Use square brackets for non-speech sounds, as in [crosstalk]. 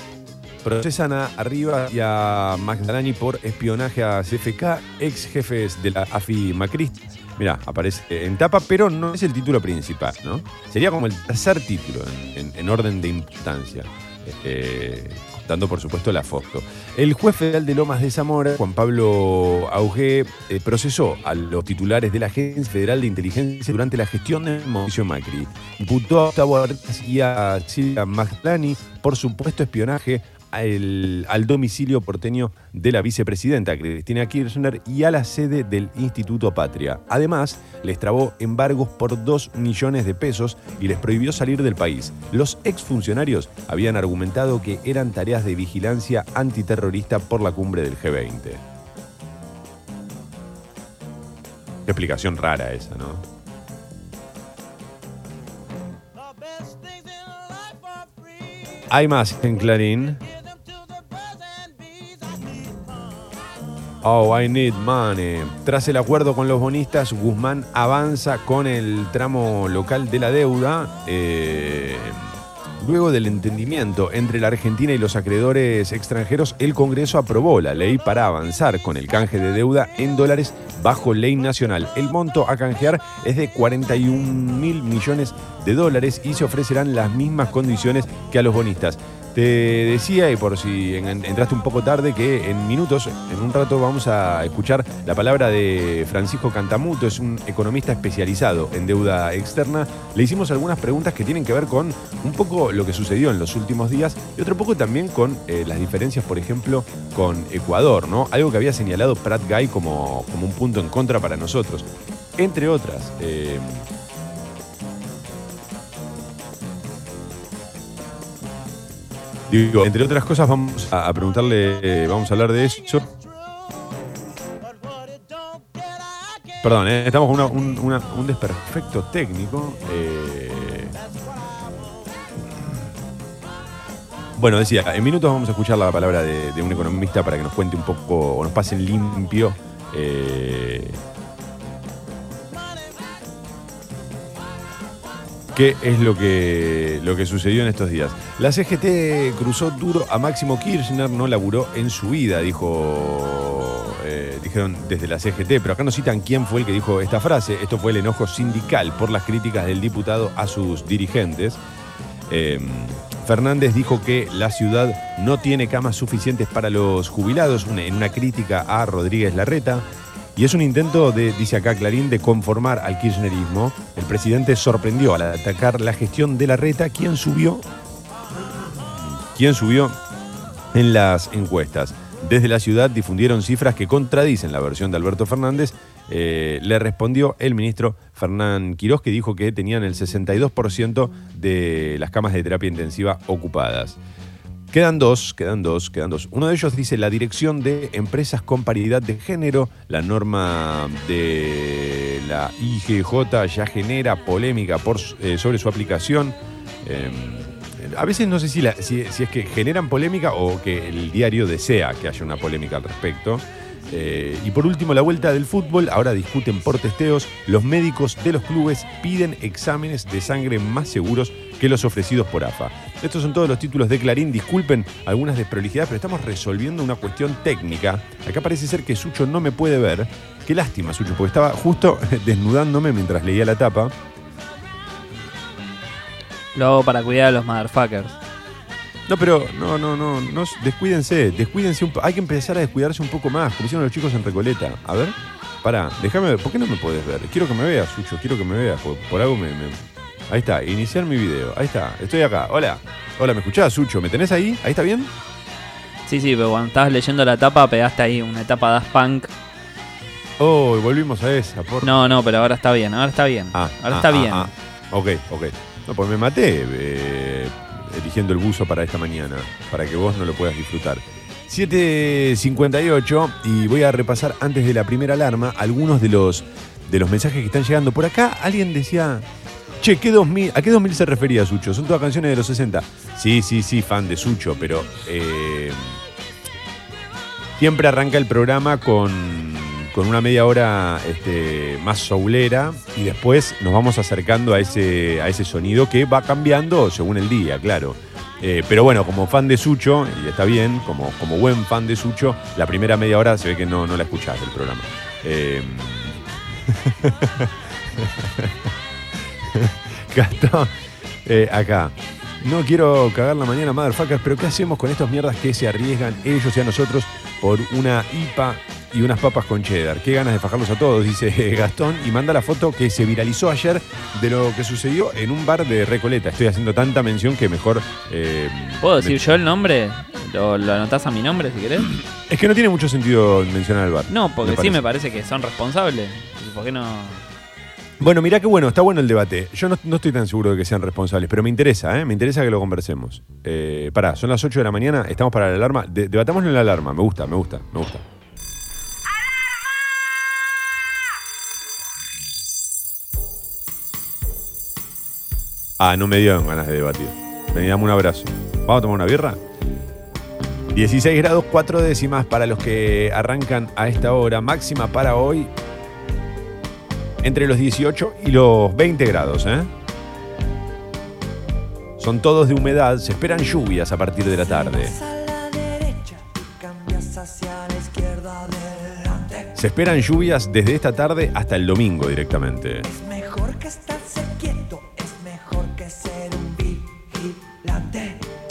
Procesan a Arriba y a Magdalani por espionaje a CFK, ex jefes de la AFI Macrist. Mirá, aparece en tapa, pero no es el título principal, ¿no? Sería como el tercer título en, en- en orden de importancia. Eh, contando, por supuesto, la foto. El juez federal de Lomas de Zamora, Juan Pablo Auge, eh, procesó a los titulares de la Agencia Federal de Inteligencia durante la gestión de Mauricio Macri. Imputó a Gustavo y a Silvia Magdalani por supuesto espionaje al, domicilio porteño de la vicepresidenta Cristina Kirchner y a la sede del Instituto Patria. Además, les trabó embargos por 2 millones de pesos y les prohibió salir del país. Los exfuncionarios habían argumentado que eran tareas de vigilancia antiterrorista por la cumbre del G20. Qué explicación rara esa, ¿no? Hay más en Clarín. Oh, I need money. Tras el acuerdo con los bonistas, Guzmán avanza con el tramo local de la deuda. Eh, luego del entendimiento entre la Argentina y los acreedores extranjeros, el Congreso aprobó la ley para avanzar con el canje de deuda en dólares bajo ley nacional. El monto a canjear es de 41 mil millones de dólares y se ofrecerán las mismas condiciones que a los bonistas. Te decía, y por si en- entraste un poco tarde, que en minutos, en un rato, vamos a escuchar la palabra de Francisco Cantamuto, es un economista especializado en deuda externa. Le hicimos algunas preguntas que tienen que ver con un poco lo que sucedió en los últimos días y otro poco también con eh, las diferencias, por ejemplo, con Ecuador, ¿no? Algo que había señalado Pratt Guy como, como un punto en contra para nosotros. Entre otras. eh, Digo, entre otras cosas, vamos a, preguntarle, eh, vamos a hablar de eso. Perdón, eh, estamos con un, desperfecto técnico. eh. Bueno, decía, en minutos vamos a escuchar la palabra de, un economista para que nos cuente un poco, o nos pase limpio. ¿Qué es lo que, lo que sucedió en estos días? La CGT cruzó duro a Máximo Kirchner, no laburó en su vida, dijo, eh, dijeron desde la CGT, pero acá no citan quién fue el que dijo esta frase. Esto fue el enojo sindical por las críticas del diputado a sus dirigentes. Eh, Fernández dijo que la ciudad no tiene camas suficientes para los jubilados, en una crítica a Rodríguez Larreta. Y es un intento de, dice acá Clarín, de conformar al kirchnerismo. El presidente sorprendió al atacar la gestión de Larreta, quien subió, quien subió en las encuestas. Desde la ciudad difundieron cifras que contradicen la versión de Alberto Fernández. Eh, le respondió el ministro Fernán Quirós, que dijo que tenían el 62% de las camas de terapia intensiva ocupadas. Quedan dos, quedan dos, quedan dos. Uno de ellos dice la dirección de empresas con paridad de género. La norma de la IGJ ya genera polémica por, eh, sobre su aplicación. Eh, a veces no sé si, la- si- si es que generan polémica o que el diario desea que haya una polémica al respecto. Eh, y por último, la vuelta del fútbol. Ahora discuten por testeos. Los médicos de los clubes piden exámenes de sangre más seguros que los ofrecidos por AFA. Estos son todos los títulos de Clarín. Disculpen algunas desprolijidades, pero estamos resolviendo una cuestión técnica. Acá parece ser que Sucho no me puede ver. Qué lástima, Sucho, porque estaba justo [laughs] desnudándome mientras leía la tapa. Lo hago para cuidar a los motherfuckers. No, pero no, no, no, no, descuídense, descuídense un po- Hay que empezar a descuidarse un poco más, como hicieron los chicos en Recoleta. A ver, pará, déjame ver, ¿por qué no me podés ver? Quiero que me veas, Sucho, quiero que me veas, por, por algo me, me- Ahí está, iniciar mi video, ahí está, estoy acá, hola. Hola, ¿me escuchás, Sucho? ¿Me tenés ahí? ¿Ahí está bien? Sí, sí, pero cuando estabas leyendo la tapa pegaste ahí una etapa Daft Punk. Oh, y volvimos a esa, por... No, no, pero ahora está bien, ahora está bien. Ah, ahora ah, está ah, bien. ah. Ok, ok. No, pues me maté eh, eligiendo el buzo para esta mañana, para que vos no lo puedas disfrutar. 7.58 y voy a repasar antes de la primera alarma algunos de los, de los mensajes que están llegando. Por acá alguien decía, che, ¿qué 2000, ¿a qué 2000 se refería Sucho? Son todas canciones de los 60. Sí, sí, sí, fan de Sucho, pero eh, siempre arranca el programa con, con una media hora este, más soulera y después nos vamos acercando a ese, a ese sonido que va cambiando según el día, claro. Eh, pero bueno, como fan de Sucho, y está bien, como, como buen fan de Sucho, la primera media hora se ve que no, no la escuchás del programa. Eh, [laughs] eh, acá. No quiero cagar la mañana, motherfuckers, pero ¿qué hacemos con estos mierdas que se arriesgan ellos y a nosotros por una IPA y unas papas con cheddar? Qué ganas de fajarlos a todos, dice [laughs] Gastón, y manda la foto que se viralizó ayer de lo que sucedió en un bar de Recoleta. Estoy haciendo tanta mención que mejor... eh, ¿Puedo me- decir yo el nombre? ¿Lo, lo anotás a mi nombre si querés? [clears throat] Es que no tiene mucho sentido mencionar al bar. No, porque sí me parece que son responsables. ¿Y ¿Por qué no? Bueno, mirá qué bueno, está bueno el debate. Yo no, no estoy tan seguro de que sean responsables, pero me interesa, ¿eh? Me interesa que lo conversemos. Eh, pará, son las 8 de la mañana, estamos para la alarma. De- debatámoslo en la alarma, me gusta, me gusta, me gusta. Ah, no me dieron ganas de debatir. Vení, dame un abrazo. ¿Vamos a tomar una birra? 16 grados 4 décimas para los que arrancan a esta hora. Máxima para hoy entre los 18 y los 20 grados. ¿eh? Son todos de humedad, se esperan lluvias a partir de la tarde. Se esperan lluvias desde esta tarde hasta el domingo directamente. Mejor que estarse